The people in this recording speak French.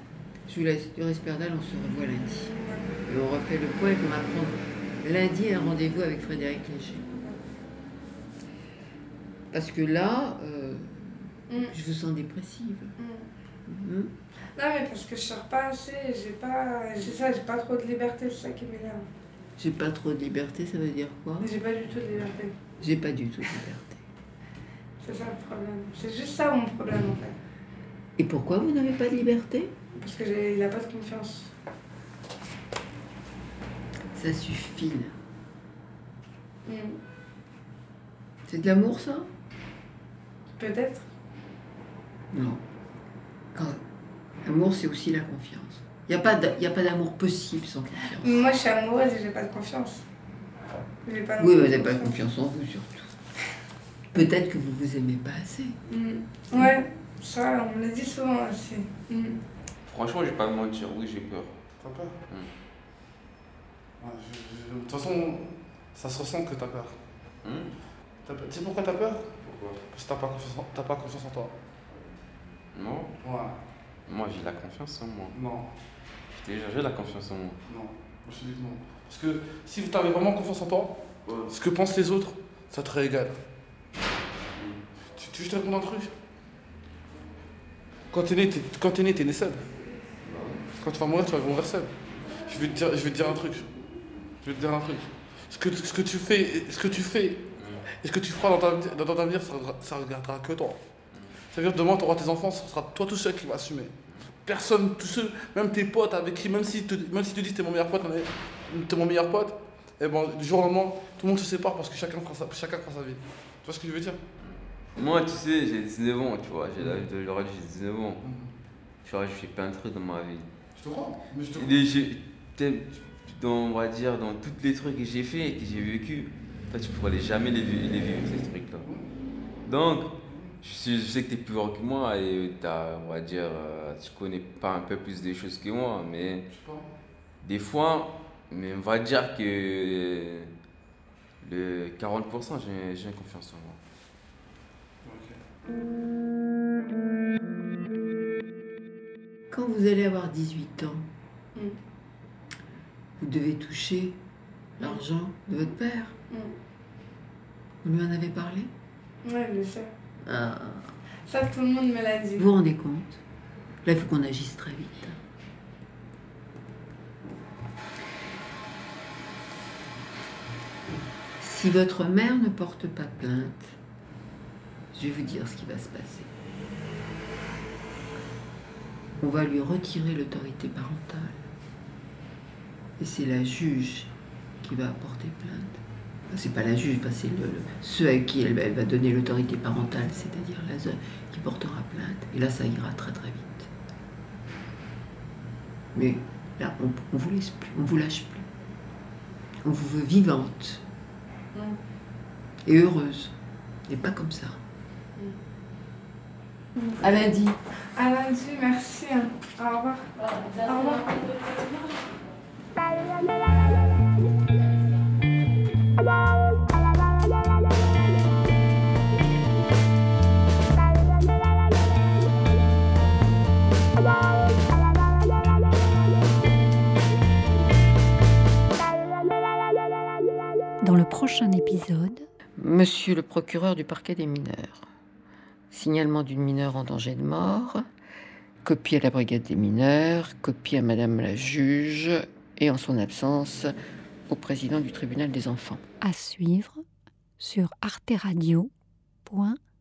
Je vous laisse du Perdal, on se revoit lundi. Et on refait le point et on va prendre lundi un rendez-vous avec Frédéric Léger. Parce que là, euh, Mm. je vous sens dépressive. Mm. Mhm. Non, mais parce que je sors pas assez, j'ai pas. C'est ça, j'ai pas trop de liberté, c'est ça qui m'énerve. J'ai pas trop de liberté, ça veut dire quoi J'ai pas du tout de liberté. J'ai pas du tout de liberté. C'est ça le problème. C'est juste ça mon problème en fait. Et pourquoi vous n'avez pas de liberté Parce que j'ai- il a pas de confiance. Ça suffit. là. Mm. C'est de l'amour, ça Peut-être. Non. Quand- L'amour, c'est aussi la confiance. Il n'y a pas d'a- y a pas d'amour possible sans confiance. Mais Moi je suis amoureuse et j'ai pas de confiance. J'ai pas Oui, mais vous n'avez pas confiance en vous, surtout. Peut-être que vous vous aimez pas assez. Mm. Ouais, ça on me le dit souvent aussi. Mm. Franchement, je vais pas me mentir, oui, j'ai peur. T'as peur Mm. Ouais, je- je- De toute façon, ça se ressent que t'as peur. Hein T'as peur- Tu sais pourquoi t'as peur Pourquoi Parce que t'as pas, confiance en- t'as pas confiance en toi. Non, Ouais, moi j'ai la confiance en moi. non, Je t'ai jure, j'ai la confiance en moi. non, je te dis non. Parce que si vous avez vraiment confiance en toi, ce que pensent les autres, ça te régale. Tu, tu veux que je te réponde un truc Quand t'es né, t'es, quand t'es né, t'es né seul. Quand tu vas mourir, tu vas mourir seul. Je vais te dire, je vais te dire un truc. Je vais te dire un truc. Ce que, ce que tu fais, ce que tu fais et ce que tu feras dans, ta- dans ton avenir, ça, ça regardera que toi. Ça veut dire demain, tu auras tes enfants, ce sera toi tout seul qui va assumer. Personne, tous ceux, même tes potes avec qui, même s'ils te, même s'ils te disent t'es mon meilleur pote, mais t'es mon meilleur pote, et ben du jour au lendemain, tout le monde se sépare parce que chacun prend sa, chacun prend sa vie. Tu vois ce que je veux dire Moi, tu sais, j'ai 19 ans, tu vois, j'ai l'âge de l'oral, j'ai 19 ans. Tu vois, je fais plein de trucs dans ma vie. Je te crois, mais je te Les- j'ai- t'aimes- dans, on va dire, dans tous les trucs que j'ai fait et que j'ai vécu, toi, tu pourrais les- jamais les, vi- les vivre, ces trucs-là. Donc, je sais, je sais que tu es plus fort que moi et t'as, on va dire, euh, tu connais pas un peu plus des choses que moi, mais Je sais pas. des fois, mais on va dire que euh, le 40%, j'ai- j'ai confiance en moi. Quand vous allez avoir 18 ans, Mm. vous devez toucher l'argent de votre père. Mm. Vous lui en avez parlé Ouais, je sais. Ah. Ça tout le monde me l'a dit. Vous vous rendez compte Là, il faut qu'on agisse très vite. Si votre mère ne porte pas plainte, je vais vous dire ce qui va se passer. On va lui retirer l'autorité parentale. Et c'est la juge qui va porter plainte. Enfin, C'est pas la juge, enfin, c'est le, le- ceux à qui elle, va- elle va donner l'autorité parentale, c'est-à-dire la zone qui portera plainte. Et là, ça ira très très vite. Mais là, on, on vous laisse plus, on vous lâche plus. On vous veut vivante Mm. et heureuse, et pas comme ça. À lundi. À lundi, merci. hein. Au revoir. Au revoir. Dans le prochain épisode, Monsieur le procureur du parquet des mineurs. Signalement d'une mineure en danger de mort. copie à la brigade des mineurs, copie à Madame la juge et en son absence au président du tribunal des enfants. À suivre sur arteradio.com.